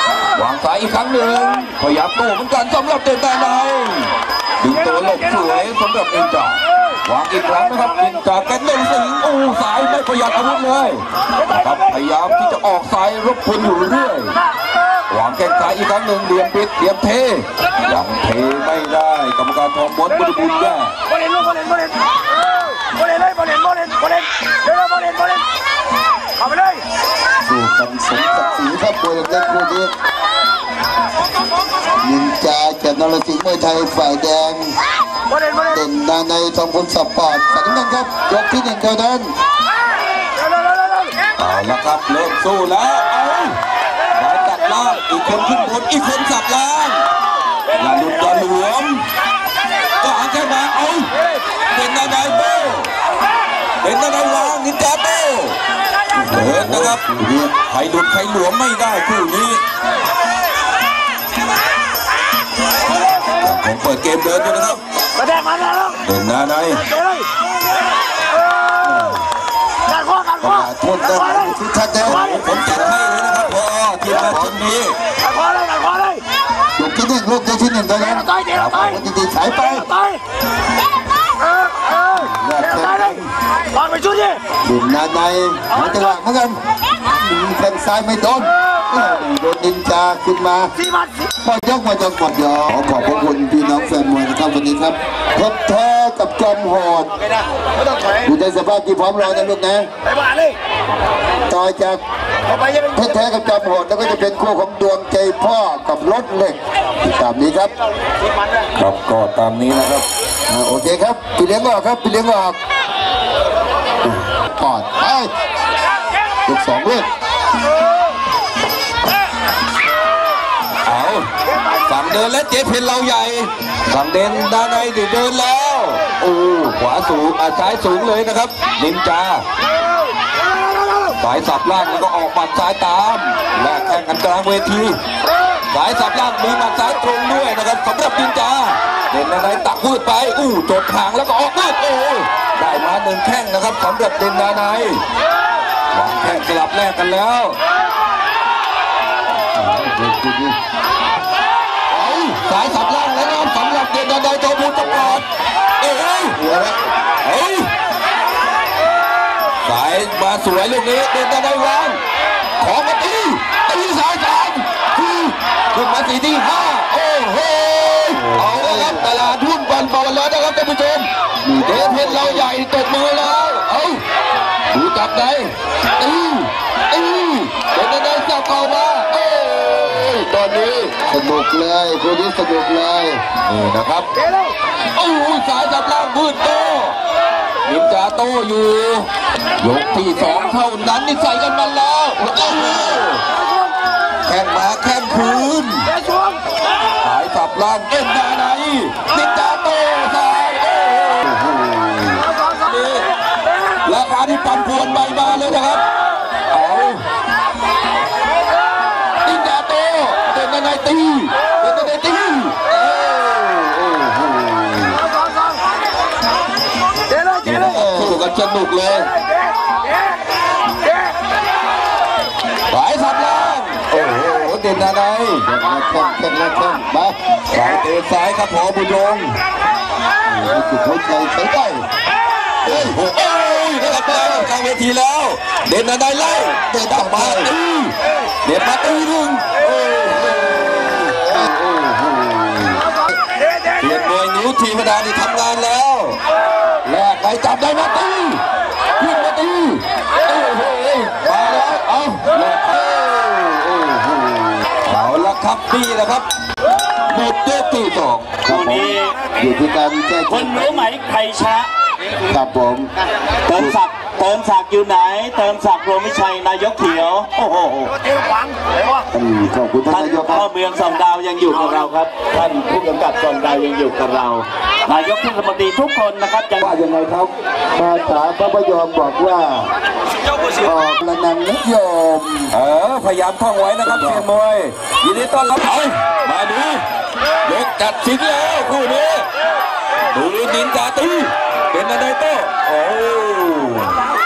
วางสายอีกครั้งหนึ่งพยายามโต้เหมือนกันสำหรับเด่นนาในดึงตัวหลบสวยสำหรับนินจา วางอีกครั้งนะครับนินจาแกนเล่นสิงโอ้สายไม่ประหยัดอาวุธเลยนะครับพยายามที่จะออกสายรบกวนอยู่เรื่อยวางแข้งซ้ายอีกครั้งหนึ่งเหลี่ยมปิดเหลี่ยมเทยังเทไม่ได้กรรมการทองม้วนบริบูรณ์แย่บอลเล่นลูกบอลเล่นบอลเล่นบอลเล่นเลยบอลเล่นบอลเล่นบอลเล่นเดี๋ยวบอลเล่นบอลเล่นเข้าไปเลยสู้กันสมศักดิ์ศรีครับมวยเล็กคู่นี้นินจาจันทรสิงห์มวยไทยฝ่ายแดงบอล เล่นบอลเล่นเด่นนาในทองพูนสปอร์ตฝ่ายน้ำเงินครับยกที่หนึ่งเท่านั้นเร็วเร็วเร็วเร็วเอาละครับเริ่มสู้แล้วเอาสายตัดล่างอีกคนขึ้นบนอีกคนสับล่างอย่าหลุดอย่าหลวมก็หางแค่มาเอาเป็นนาไดโบเป็นนาไดวางนินจาโบเดินนะครับใครหลุดใครหลวมไม่ได้คู่นี้ผมเปิดเกมเดินอยู่นะครับ เดินนาในเดี๋ยวเลยการข้อการข้อโทษได้ทุกท่านนะผมจัดให้เลยนะครับพอทีมงานชุดนี้การข้อเลยการข้อเลยยกที่หนึ่งลูกยกที่หนึ่งเท่านั้นต่อยเดี๋ยวต่อยวันดีๆสายไปต่อยเออเออเดี๋ยวต่อยเลยบอลไปชุดดิเด่นนาในมันจังหวะเหมือนกันมีแข้งซ้ายไม่โดนโดนนินจาขึ้นมาสี่มัดพอยกมาจนหมดยอขอขอบพระคุณ ครับวันนี้ครับเพชรแท้กับจอมโหดไม่ได้ไม่ต้องถอยอยู่ในสภาพที่พร้อมรอนะลูกนะไปบ้านเลยต่อจากเอาไปยังเพชรแท้กับจอมโหดแล้วก็จะเป็นคู่ของดวงใจพ่อกับรถเหล็กติดตามนี้ครับสี่มัดเลยครับก็ตามนี้นะครับอ่าโอเคครับปีเลี้ยงออกครับปีเลี้ยงออกปอดไปยกสองลูก สั่งเดินและเจ๊เพนเราใหญ่สั่งเดินด้านในเดินแล้วโอ้ขวาสูงอาซ้ายสูงเลยนะครับนินจาสายสับล่างแล้วก็ออกหมัดซ้ายตามและแข่งกันกลางเวทีสายสับล่างมีหมัดซ้ายตรงด้วยนะครับสำหรับนินจาเด่นดานในตักวืดไปอู้จดหางแล้วก็ออกวืดโอ้ได้มาหนึ่งแข้งนะครับสำหรับเด่นด้านในวางแข้งสลับแลกกันแล้ว สวยลูกนี้เดินได้วางของมาตีตีสายสามคือขึ้นมาสีที่ห้าโอ้โหเอาละครับตลาดหุ้นบอลบอลแล้วนะครับท่านผู้ชมเดชเพชรเราใหญ่ตบมือแล้วเอาดูจับได้ตีตีเดินได้สับต่อมาเอ้ตอนนี้สนุกเลยคนนี้สนุกเลยนี่นะครับเอ้สายจับล่างมืดโตยิมจาโตอยู่ ยกที่สองเท่านั้นนี่ใส่กันมาแล้วโอ้โหแข้งมาแข้งคืนเดี๋ยวช่วงสายสับล่างเอ็นดาไนนินจาโตสายโอ้โหนี่ราคาที่ปั่นป่วนใบมาเลยนะครับเอานินจาโตเต้นในตีเต้นในตีเอ้ยโอ้โหเดี๋ยวเลยเดี๋ยวเลยสู้กันสนุกเลย นอะไรเล่นละแข้งเล่นละแข้งมาสายเตะซ้ายครับพอบุญยงนี่คือหัวใจใช้ได้โอ้โหโอ้ยนะครับมากลางเวทีแล้ว เด่นอะไรไล่เด่นต่อมาตีเด่นมาตีหนึ่งเปลี่ยนมวยนิ้วทีมดานี่ทำงานแล้วแลกไปจับได้มาตี ครับนี่แหละครับหมดยกที่สองครับผมอยู่ที่การแก้คุณรู้ไหมใครช้าครับผมเติมศักดิ์ เติมศักดิ์อยู่ไหน เติมศักดิ์โรมิชัยนายกเขียว โอ้โหเดี๋ยวขวางเดี๋ยวว่าอืมขอบคุณท่านท่านนายกคพ่อรับเมืองสองดาวยังอยู่กับเราครับ ท่านผู้กำกับสองดาวยังอยู่กับเรา นายกเทศมนตรีทุกคนนะครับยังว่ายังไงครับมาถามพระพยอมบอกว่าออกระนันนิยม เออพยายามท่องไว้นะครับเซียนมวยยินดีต้อนรับเอามาดูยกจัดสิงแล้วคู่นี้ ดูนินจาตีเป็นอะไรโต้โอ้